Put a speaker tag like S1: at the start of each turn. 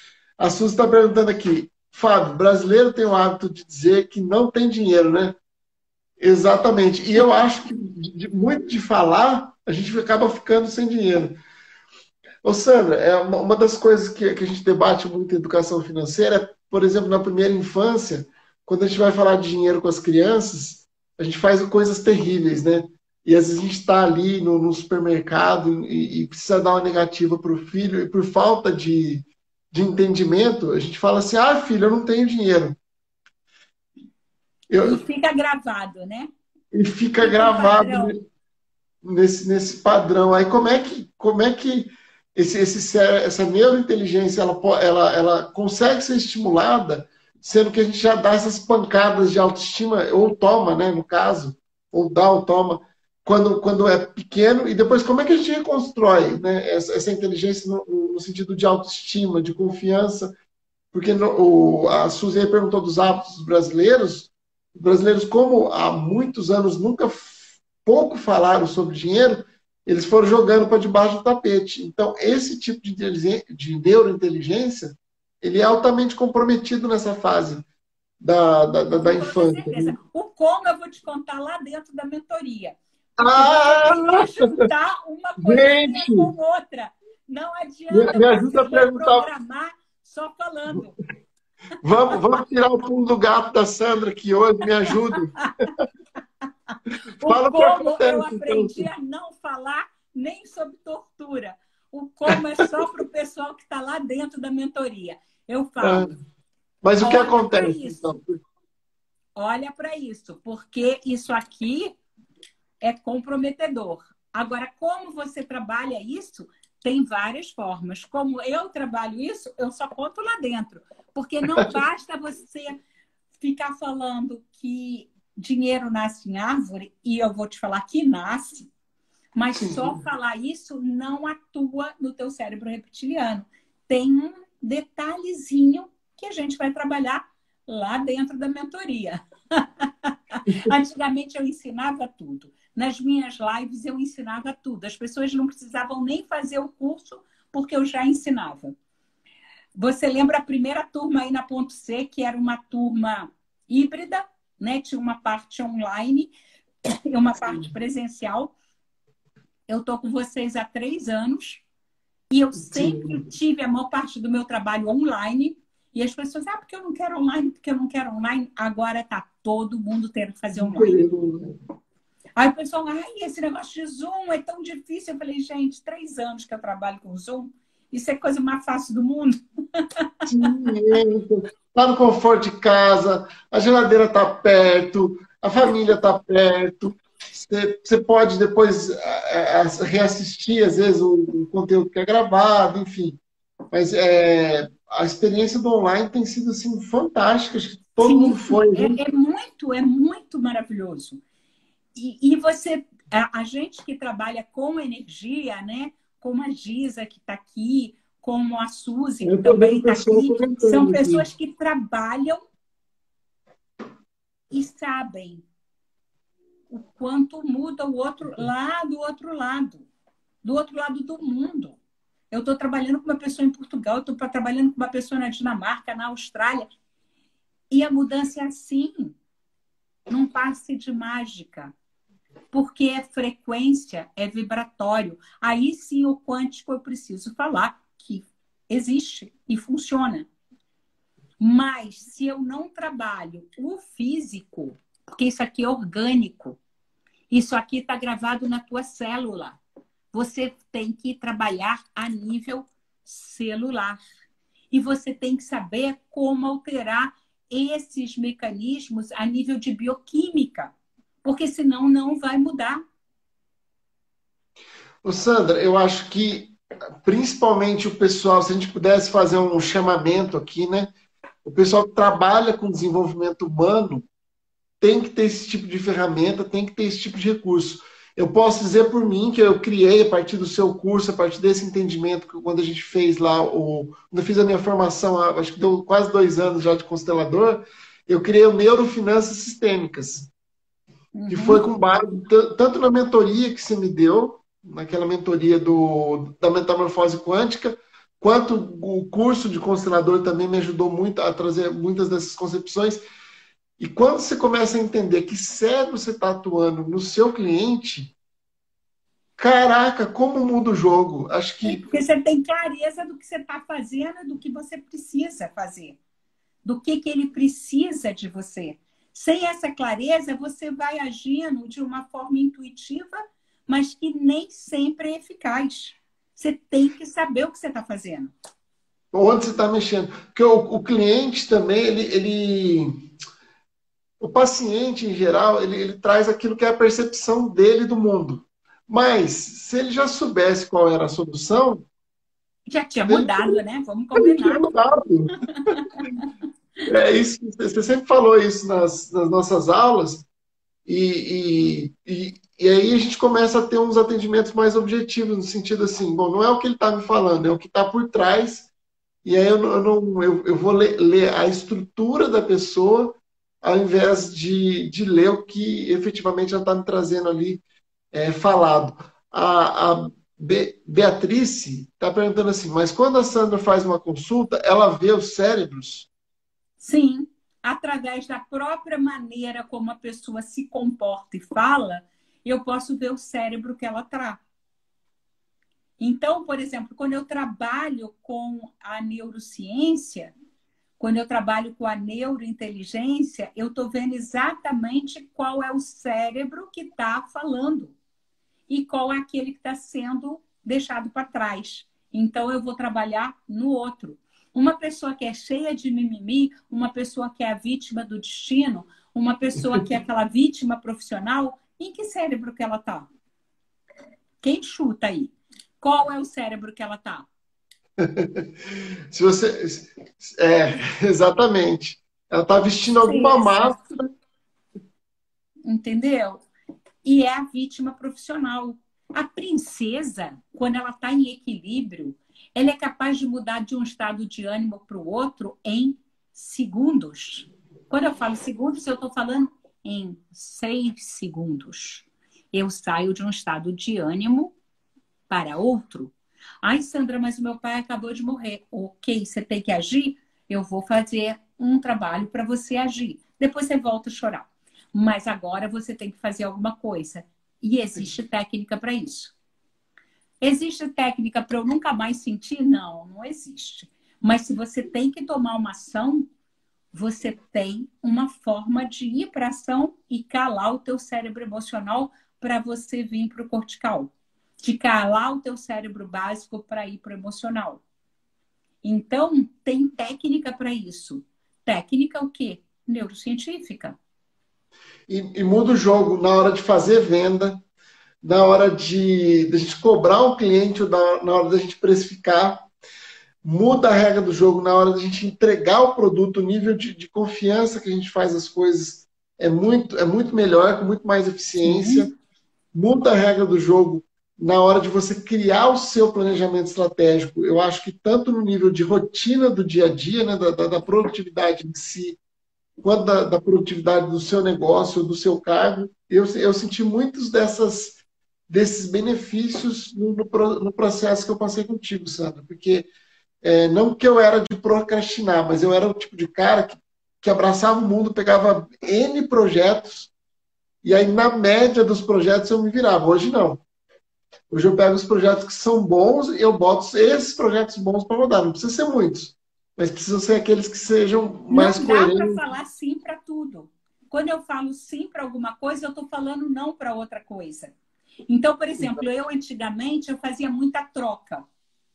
S1: A Suzy está perguntando aqui, Fábio, brasileiro tem o hábito de dizer que não tem dinheiro, né? Exatamente. E eu acho que de, muito de falar, a gente acaba ficando sem dinheiro. Ô Sandra, é uma das coisas que, que a gente debate muito em educação financeira é, por exemplo, na primeira infância, quando a gente vai falar de dinheiro com as crianças, a gente faz coisas terríveis, né? E às vezes a gente está ali no, no supermercado e, e, precisa dar uma negativa para o filho, e por falta de, de entendimento, a gente fala assim: ah, filho, eu não tenho dinheiro.
S2: Eu... E fica gravado, né?
S1: E fica, fica gravado nesse, nesse padrão. Aí como é que, como é que esse, esse, essa neurointeligência ela, ela, ela consegue ser estimulada, sendo que a gente já dá essas pancadas de autoestima, ou toma, né, no caso, ou dá ou toma, quando, quando é pequeno, e depois como é que a gente reconstrói né, essa, essa inteligência no, no, sentido de autoestima, de confiança, porque no, o, a Suzy perguntou dos hábitos brasileiros, brasileiros, como há muitos anos nunca pouco falaram sobre dinheiro, eles foram jogando para debaixo do tapete. Então, esse tipo de, de neurointeligência, ele é altamente comprometido nessa fase da, da, da, da infância. Né?
S2: O como eu vou te contar lá dentro da mentoria. Ah! juntar uma coisa com outra. Não adianta
S1: me, ajuda a perguntar...
S2: programar só falando.
S1: Vamos, vamos tirar o pulo do gato da Sandra aqui hoje, me ajuda.
S2: Fala o como acontece, eu aprendi então. a não falar nem sobre tortura. O como é só para o pessoal que está lá dentro da mentoria. Eu falo.
S1: Ah, mas o que acontece? Então?
S2: Olha para isso, porque isso aqui é comprometedor. Agora, como você trabalha isso, tem várias formas. Como eu trabalho isso, eu só conto lá dentro. Porque não basta você ficar falando que dinheiro nasce em árvore, e eu vou te falar que nasce, mas só falar isso não atua no teu cérebro reptiliano. Tem um detalhezinho que a gente vai trabalhar lá dentro da mentoria. Antigamente eu ensinava tudo. Nas minhas lives eu ensinava tudo. As pessoas não precisavam nem fazer o curso porque eu já ensinava. Você lembra a primeira turma aí na Ponto C, que era uma turma híbrida, né? Tinha uma parte online e uma parte presencial. Eu estou com vocês há três anos e eu sempre tive a maior parte do meu trabalho online. E as pessoas, ah, porque eu não quero online, porque eu não quero online. Agora está todo mundo tendo que fazer online. Aí o pessoal, ai, esse negócio de Zoom é tão difícil. Eu falei, gente, três anos que eu trabalho com Zoom, isso é a coisa mais fácil do mundo.
S1: Sim, está no conforto de casa, a geladeira está perto, a família está perto. Você pode depois reassistir, às vezes, o, conteúdo que é gravado, enfim. Mas é, a experiência do online tem sido assim, fantástica. Acho que todo Sim, mundo foi.
S2: É, é, muito, é muito maravilhoso. E, e você, a, a, gente que trabalha com energia, né? Como a Giza que está aqui, como a Suzy, que também está aqui, são pessoas que trabalham e sabem o quanto muda o outro lá do outro lado, do outro lado do mundo. Eu estou trabalhando com uma pessoa em Portugal, estou trabalhando com uma pessoa na Dinamarca, na Austrália, e a mudança é assim, num passe de mágica, porque é frequência, é vibratório. Aí sim o quântico eu preciso falar que existe e funciona. Mas se eu não trabalho o físico, porque isso aqui é orgânico, isso aqui está gravado na tua célula. Você tem que trabalhar a nível celular. E você tem que saber como alterar esses mecanismos a nível de bioquímica, porque senão não vai mudar.
S1: Ô Sandra, eu acho que principalmente o pessoal, se a gente pudesse fazer um chamamento aqui, né? O pessoal que trabalha com desenvolvimento humano tem que ter esse tipo de ferramenta, tem que ter esse tipo de recurso. Eu posso dizer por mim que eu criei a partir do seu curso, a partir desse entendimento, que quando a gente fez lá, o, quando eu fiz a minha formação, acho que deu quase dois anos já de constelador, eu criei o Neurofinanças Sistêmicas, uhum. que foi com base tanto na mentoria que você me deu, naquela mentoria do, da metamorfose quântica, quanto o curso de constelador também me ajudou muito a trazer muitas dessas concepções. E quando você começa a entender que cérebro você está atuando no seu cliente, caraca, como muda o jogo. Acho que.
S2: Porque você tem clareza do que você está fazendo, do que você precisa fazer, do que, que ele precisa de você. Sem essa clareza, você vai agindo de uma forma intuitiva, mas que nem sempre é eficaz. Você tem que saber o que você está fazendo.
S1: Onde você está mexendo. Porque o, o, cliente também, ele, ele. O paciente, em geral, ele, ele traz aquilo que é a percepção dele do mundo. Mas, se ele já soubesse qual era a solução.
S2: Já tinha mudado, ele... né? Vamos combinar. Já tinha mudado.
S1: É isso, você sempre falou isso nas, nas nossas aulas, e, e, e, e, aí a gente começa a ter uns atendimentos mais objetivos, no sentido assim, bom, não é o que ele está me falando, é o que está por trás, e aí eu, não, eu, eu vou ler, ler, a estrutura da pessoa, ao invés de, de ler o que efetivamente ela está me trazendo ali é, falado. A, a Be Beatrice está perguntando assim, mas quando a Sandra faz uma consulta, ela vê os cérebros
S2: Sim, através da própria maneira como a pessoa se comporta e fala, eu posso ver o cérebro que ela traz. Então, por exemplo, quando eu trabalho com a neurociência, quando eu trabalho com a neurointeligência, eu estou vendo exatamente qual é o cérebro que está falando e qual é aquele que está sendo deixado para trás. Então, eu vou trabalhar no outro. Uma pessoa que é cheia de mimimi, uma pessoa que é a vítima do destino, uma pessoa que é aquela vítima profissional, em que cérebro que ela tá? Quem chuta aí? Qual é o cérebro que ela tá?
S1: Se você. É, exatamente. Ela está vestindo alguma máscara.
S2: Entendeu? E é a vítima profissional. A princesa, quando ela está em equilíbrio, ela é capaz de mudar de um estado de ânimo para o outro em segundos. Quando eu falo segundos, eu estou falando em seis segundos. Eu saio de um estado de ânimo para outro. Ai, Sandra, mas o meu pai acabou de morrer. Ok, você tem que agir? Eu vou fazer um trabalho para você agir. Depois você volta a chorar. Mas agora você tem que fazer alguma coisa. E existe técnica para isso. Existe técnica para eu nunca mais sentir? Não, não existe. Mas se você tem que tomar uma ação, você tem uma forma de ir para ação e calar o teu cérebro emocional para você vir para o cortical. De calar o teu cérebro básico para ir para o emocional. Então, tem técnica para isso. Técnica o quê? Neurocientífica.
S1: E, e muda o jogo na hora de fazer venda, na hora de, de a gente cobrar um cliente ou na, na hora da gente precificar. Muda a regra do jogo na hora da gente entregar o produto, o nível de, de confiança que a gente faz as coisas é muito, é muito melhor, com muito mais eficiência. Sim. Muda a regra do jogo na hora de você criar o seu planejamento estratégico. Eu acho que tanto no nível de rotina do dia a dia, né, da, da, da produtividade em si, quanto da, da, produtividade do seu negócio, do seu cargo, eu, eu senti muitas dessas desses benefícios no, no, processo que eu passei contigo, Sandra. Porque é, não que eu era de procrastinar, mas eu era o tipo de cara que, que abraçava o mundo, pegava N projetos, e aí na média dos projetos eu me virava. Hoje não. Hoje eu pego os projetos que são bons e eu boto esses projetos bons para rodar. Não precisa ser muitos, mas precisam ser aqueles que sejam mais
S2: não
S1: coerentes.
S2: Não dá para falar sim para tudo. Quando eu falo sim para alguma coisa, eu estou falando não para outra coisa. Então, por exemplo, eu antigamente eu fazia muita troca.